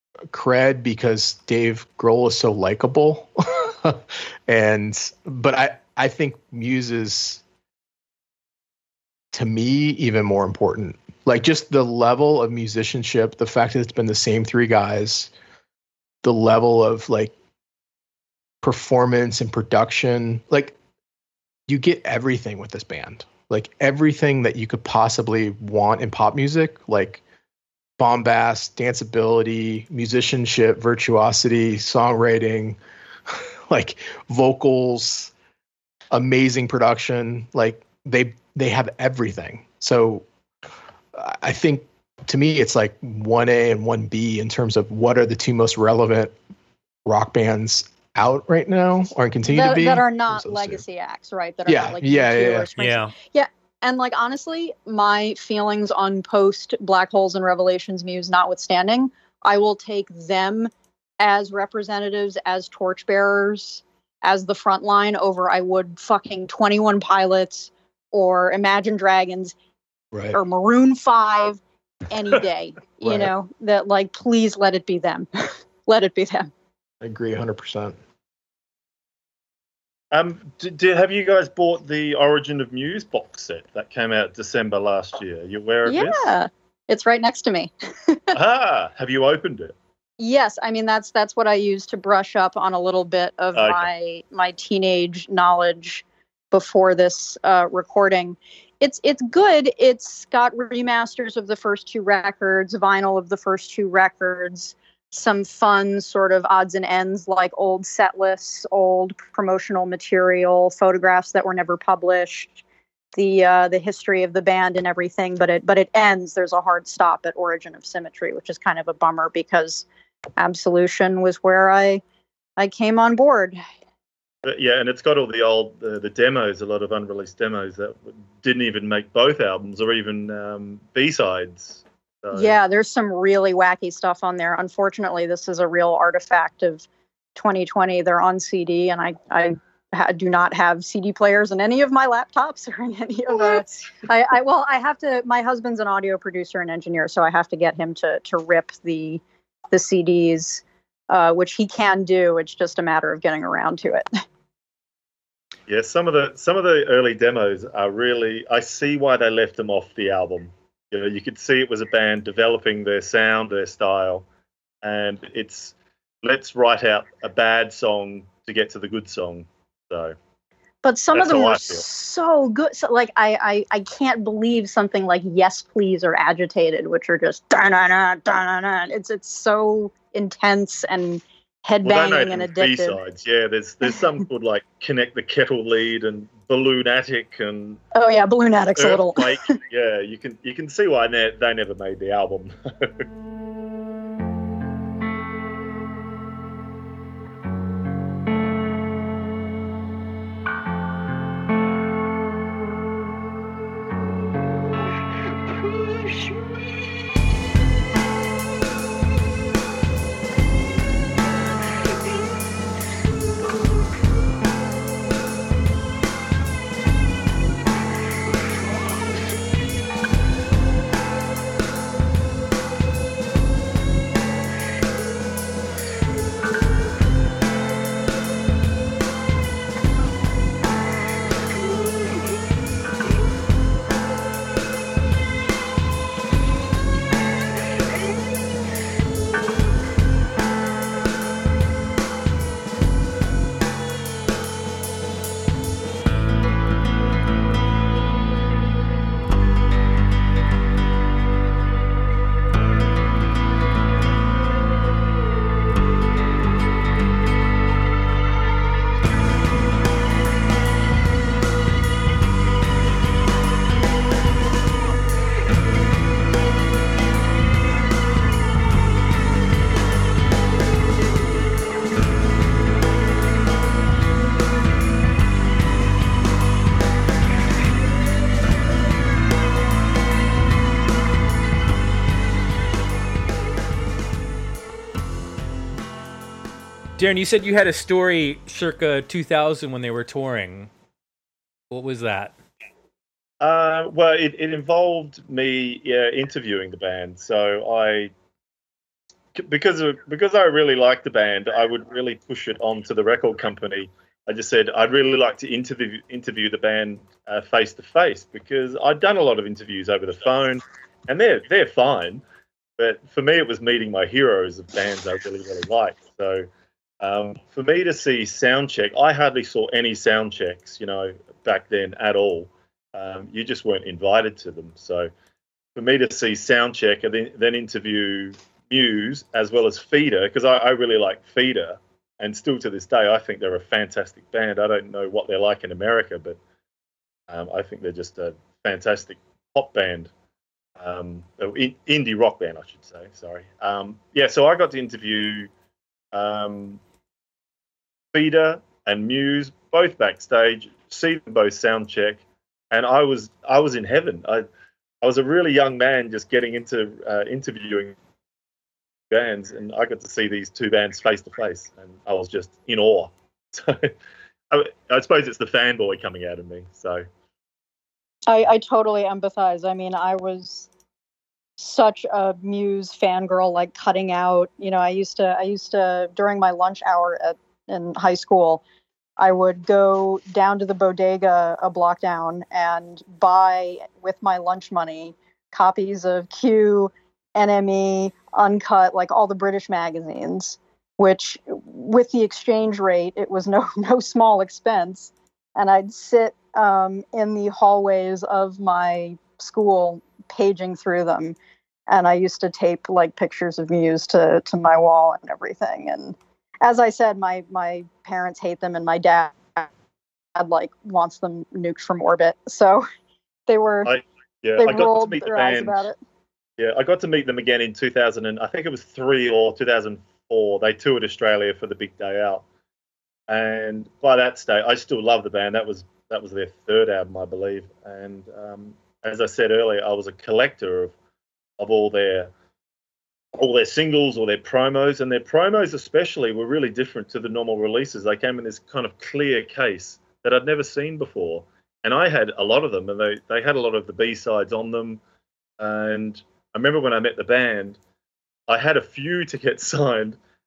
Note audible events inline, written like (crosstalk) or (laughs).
cred because Dave Grohl is so likable. (laughs) and but I I think Muse is to me even more important. Like just the level of musicianship, the fact that it's been the same three guys, the level of like performance and production, like you get everything with this band. Like everything that you could possibly want in pop music, like bombast, danceability, musicianship, virtuosity, songwriting, (laughs) like vocals, amazing production. Like they they have everything. So I think to me it's like one A and one B in terms of what are the two most relevant rock bands out right now or continue that, to be that are not Those two. legacy acts, right? That are Yeah, not like yeah, U2 yeah. Yeah. And like honestly, my feelings on post Black Holes and Revelations Muse notwithstanding, I will take them as representatives, as torchbearers, as the front line over I would fucking 21 pilots or Imagine Dragons right. or Maroon 5 (laughs) any day. You know, that like please let it be them. (laughs) let it be them. I agree 100%. Um, d d have you guys bought the Origin of Muse box set that came out December last year? Are you aware of this? Yeah. It's right next to me. (laughs) Ah, have you opened it? Yes, I mean that's that's what I use to brush up on a little bit of Okay. my my teenage knowledge before this uh, recording. It's it's good. It's got remasters of the first two records, vinyl of the first two records, some fun sort of odds and ends like old set lists, old promotional material, photographs that were never published, the uh, the history of the band and everything. But it but it ends. There's a hard stop at Origin of Symmetry, which is kind of a bummer because Absolution was where I I came on board. Yeah, and it's got all the old uh, the demos, a lot of unreleased demos that didn't even make both albums or even um, B sides. So, Yeah, there's some really wacky stuff on there. Unfortunately, this is a real artifact of 2020. They're on CD, and I I ha- do not have CD players in any of my laptops (laughs) or in any of the. I, I well, I have to. My husband's an audio producer and engineer, so I have to get him to to rip the the CDs, uh, which he can do. It's just a matter of getting around to it. (laughs) yeah. Some of the some of the early demos are really. I see why they left them off the album. You know, you could see it was a band developing their sound, their style, and it's let's write out a bad song to get to the good song. So But some That's of them were so good. So like I, I I can't believe something like Yes Please or Agitated, which are just da-na-na, da-na-na. it's it's so intense and well, headbanging made and them B addictive. sides. Yeah, there's there's some (laughs) called like connect the kettle lead and balloonatic and Oh yeah, Balloonatic's a little. Earthquake. (laughs) yeah, you can you can see why they, they never made the album. Darren, you said you had a story circa 2000 when they were touring. What was that? Uh, well, it, it involved me yeah, interviewing the band. So I, because of, because I really liked the band, I would really push it on to the record company. I just said I'd really like to interview interview the band face to face because I'd done a lot of interviews over the phone, and they're they're fine. But for me, it was meeting my heroes of bands I really really liked. So um, for me to see sound check, I hardly saw any sound checks, you know, back then at all. Um, you just weren't invited to them. So for me to see sound check and then, then interview Muse as well as Feeder, because I, I really like Feeder, and still to this day, I think they're a fantastic band. I don't know what they're like in America, but um, I think they're just a fantastic pop band, um, in, indie rock band, I should say. Sorry. Um, yeah, so I got to interview um, Feeder and Muse both backstage, see them both sound check, and I was I was in heaven. I I was a really young man just getting into uh, interviewing bands, and I got to see these two bands face to face, and I was just in awe. (laughs) So I, I suppose it's the fanboy coming out of me. So I, I totally empathize. I mean, I was such a Muse fangirl, like cutting out. You know, I used to, I used to during my lunch hour at in high school, I would go down to the bodega a block down and buy with my lunch money copies of Q, NME, Uncut, like all the British magazines. Which, with the exchange rate, it was no (laughs) no small expense. And I'd sit um, in the hallways of my school paging through them and i used to tape like pictures of muse to to my wall and everything and as i said my my parents hate them and my dad like wants them nuked from orbit so (laughs) they were I, yeah, they I got to rolled meet the their eyes band. about it Yeah, I got to meet them again in 2000, and I think it was three or 2004. They toured Australia for the big day out, and by that stage, I still love the band. That was that was their third album, I believe. And um, as I said earlier, I was a collector of of all their all their singles or their promos, and their promos especially were really different to the normal releases. They came in this kind of clear case that I'd never seen before, and I had a lot of them, and they they had a lot of the B sides on them. And I remember when I met the band, I had a few (laughs) to get signed,